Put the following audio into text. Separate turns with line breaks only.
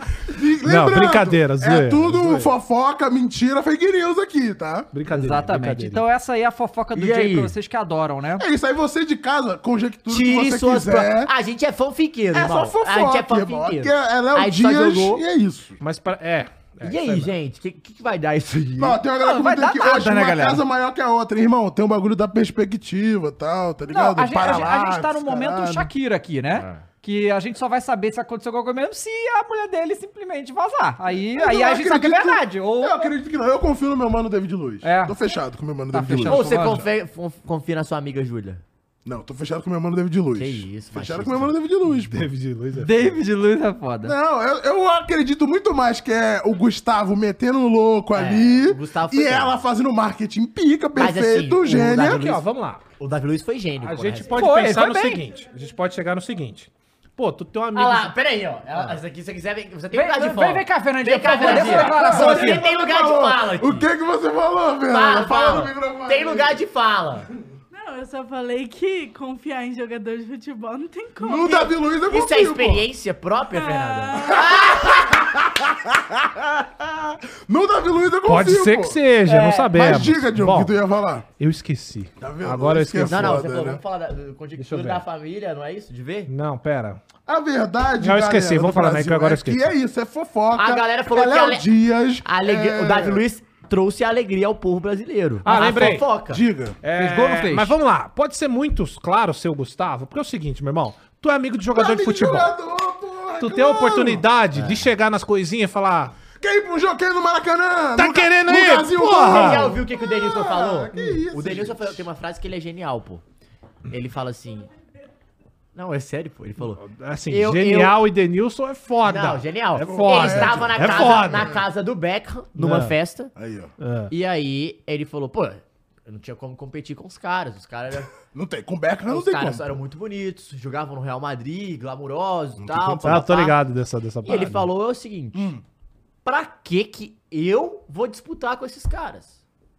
E lembrando,
brincadeira, zoeira,
É tudo
zoeira.
fofoca, mentira, fake news aqui, tá?
Brincadeira.
Exatamente. Então essa aí é a fofoca do
E
Jay
aí?
pra vocês que adoram, né?
É isso aí, você de casa, conjectura o que
Tire
você
suas
quiser.
próprias. A gente é fanfiqueiro,
É
irmão.
só fofoca,
A gente é
irmão.
fanfiqueiro.
Porque é
A
Léo
gente só
Dias
jogou-
e é isso.
Mas pra, é. é,
E
isso é
aí, gente? O que, que que vai dar isso aí?
Não, tem uma galera
Não, vai
comentando
dar
que
nada,
hoje
né,
uma
galera?
casa maior que a outra, hein, irmão. Tem um bagulho da perspectiva e tal, tá
Não,
ligado?
a gente, a, gente- a
Paralaxe,
gente tá no momento
caralho.
Shakira aqui, né? Que a gente só vai saber se aconteceu alguma coisa mesmo se a mulher dele simplesmente vazar. Aí,
Então, Eu
aí
não
a gente sabe que é
acredito-
verdade. Ou...
Eu acredito que não. Eu confio no meu mano David Luiz.
É.
Tô fechado com meu mano
Tá
David
fechado.
Ou
Luiz.
você confia, conf- confia na sua amiga Júlia?
Não, tô fechado com meu mano David Luiz.
Que isso,
Fechado
machista.
com meu mano David Luiz, pô.
David Luiz é-
David Luiz é foda.
Não, eu, eu acredito muito mais que é o Gustavo metendo o louco ali
É, o Gustavo
e
foi bem.
ela fazendo marketing pica,
Mas,
perfeito,
assim, o
gênia.
Davi
Aqui, ó, vamos lá.
O Davi Luiz foi gênio.
A
pô,
gente
né?
pode
Foi,
pensar
foi
no
bem.
seguinte. A gente pode chegar no seguinte. Pô, tu tem um amigo.
Olha lá, peraí, ó. Ela, essa aqui, se você quiser, vem- você tem um
Vem-
lugar tá de
vem-
fala.
vem- vem cá, Fernandinha,
Vem cá,
por favor, deixa
Fernandinha.
eu falar só
Você
aqui.
tem lugar de fala aqui.
O que que você falou, velho?
Fala, fala.
no microfone.
Tem lugar de fala.
Não, eu só falei que confiar em jogador de futebol não tem como.
No Davi Luiz eu confio,
Isso é
pô.
experiência própria, Fernanda?
No Davi Luiz eu confio,
Pode ser
pô.
que seja,
É.
não sabemos.
Mas diga, John, o
Bom,
que tu ia falar.
Eu esqueci.
Tá vendo?
Agora eu
Isso que é
esqueci.
Não, não, você
foda,
falou,
né?
vamos falar da do
Deixa eu
conjectura
ver.
da família, não é isso? De ver?
Não, pera.
A verdade,
Não, eu esqueci,
galera,
vamos
do
falar, né, que
Brasil
agora eu
é
esqueci.
E é isso, é fofoca.
A galera falou
é
que
Léo
a le-
Dias.
A alegria-
é-
O Davi Luiz trouxe a alegria ao povo brasileiro.
Ah,
A
lembrei.
fofoca.
Diga.
É,
Fez gol ou não fez?
Mas vamos lá. Pode ser muito claro, seu Gustavo, porque é o seguinte, meu irmão. Tu é amigo de jogador de
Amigo
futebol.
jogador, Tá porra,
Tu tem a
claro.
oportunidade de chegar nas coisinhas e falar.
Quer ir pra um jogo, quer ir no Maracanã?
Tá
no, Ga-
querendo
no
ir?
Brasil
Porra!
todo.
Você já ouviu o que, que o Denilson
Ah,
falou?
que isso,
o Denilson falou, tem uma frase que ele é genial, pô. Ele fala assim. Não, é sério, pô. Ele falou.
Assim,
Eu-
genial e Denilson é foda.
Não, genial.
É foda.
Ele estava na,
É
casa,
foda.
na casa do Beckham, numa
Não.
festa.
Aí, ó.
É.
E aí ele falou, pô, eu não tinha como competir com os caras. Os caras eram.
Não tem. Com Beckham não
os
tem
caras
como.
eram muito bonitos, jogavam no Real Madrid, glamurosos e
tem
tal.
condição.
Ah, tô
papapá.
ligado Hum. dessa, dessa
tá? E ele falou o seguinte: pra que que eu vou disputar com esses caras?